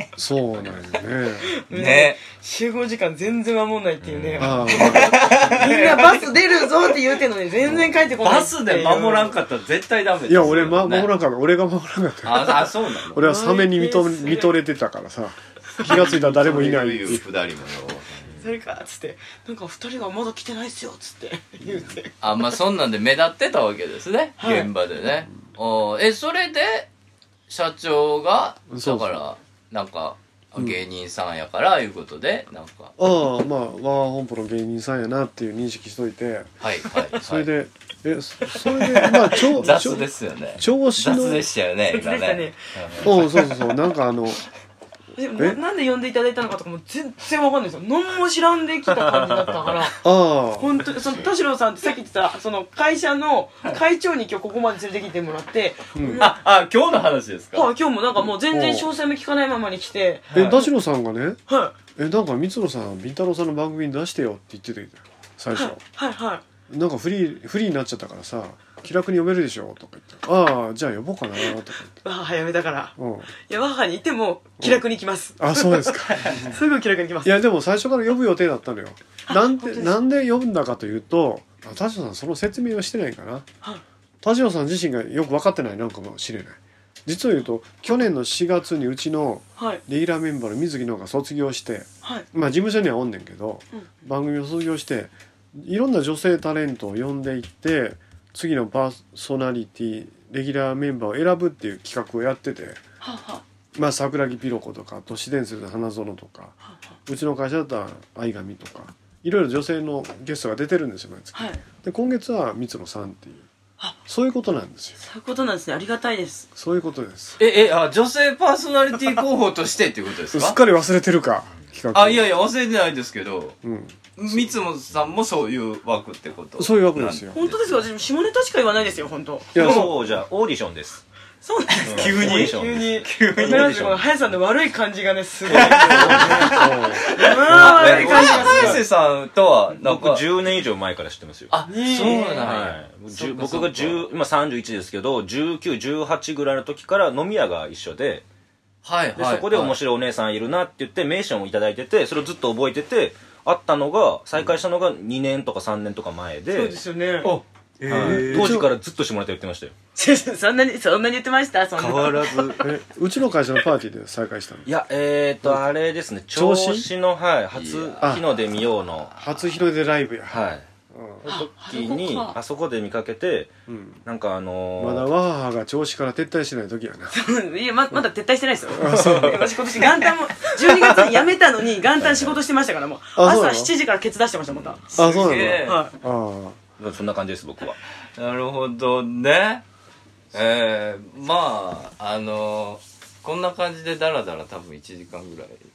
そうなんよねね集合時間全然守んないっていうねあみんなバス出るぞって言うてんのに全然帰ってこないバスで守らんかったら絶対ダあメですいや俺、ま、守らんんかった俺が守らんかったああそうなの俺はサメに見とマイペース見とれてたからさ気がついたら誰もいないいうくだりもよそれかっつってなんか二人がまだ来てないっすよっつって言うてあまあそんなんで目立ってたわけですね、はい現場でねおーえそれで社長がそだうそうからなんかん芸人さんやからいうことでなんかああまあワー本舗の芸人さんやなっていう認識しといてはいはい、はい、それで、えそそれでまあ調 雑ですよね調子の雑でしたよね今雑でねおうそうそうそうなんか あのでもなんで呼んでいただいたのかとかも全然わかんないですよ何も知らんで来た感じだった からああ本当にその田代さんってさっき言ってたその会社の会長に今日ここまで連れてきてもらって、うんああ今日の話ですかあ今日もなんかもう全然詳細も聞かないままに来てえ田代さんがねはえなんか三野さんビンタロウさんの番組に出してよって言ってたよ最 初いはいはいなんかフリーフリーになっちゃったからさ気楽に読めるでしょとか言ってああじゃあ呼ぼうかなとか言ってわあ早めだからうんいや我が母にいても気楽に行きます、あそうですかすぐ気楽に行きまいすやでも最初から呼ぶ予定だったのよなん本当でですなんで呼んだかというとあ田代さんその説明をしてないかなはい田代さん自身がよく分かってないのかもしれない実を言うと去年の4月にうちのはいレギュラーメンバーの水木の方が卒業してはいまあ事務所にはおんねんけど、う番組を卒業していろんな女性タレントを呼んでいって次のパーソナリティレギュラーメンバーを選ぶっていう企画をやってて、はあはまあ、桜木ピロコとか都市伝説の花園とかあはあうちの会社だったら相上とかいろいろ女性のゲストが出てるんですよ毎月はいで今月は三野さんっていうあそういうことなんですよそういうことなんですねありがたいですそういうことですええあ女性パーソナリティ候補としてっていうことですすっかかり忘れてるか企画あいやいや忘れてないですけどうん三つさんもそういう枠ってことそういう枠ですよ本当ですよ私も下ネタしか言わないですよ本当いやそもうじゃあオーディションですそうなんですか急オにーディション急ですに急になのでこの早さんの悪い感じがねすごいうわー悪い感じがす早瀬さんとはなん僕か10年以上前から知ってますよあそうなんやはい、そっかそっ10か僕が10今31ですけど1918ぐらいの時から飲み屋が一緒ではいではいそこで面い白いお姉さんいるなって言って名刺をいただいててそれをずっと覚えてて会ったのが再会したのが2年とか3年とか前ごいそうでですよねおはい当時からずっと下ネタ言ってましたよそんなにそんなに言ってましたそんな変わらずえうちの会社のパーティーで再会したのいやえーとあれですね調調子子のはい初あ日の出見ようの初日の出ライブや、はういんあ時にあそこかあそこで見かけてうん、なんかあのーまだワーハーが調子から撤退してない時やないやままだ撤退してないですよ私今年元旦も12月に辞めたのに元旦仕事してましたからもうあそう朝なの7時からケツ出してましたまたあそうなのええはあそんな感じです僕はなるほどねえー、まああのこんな感じでダラダラ多分1時間ぐらい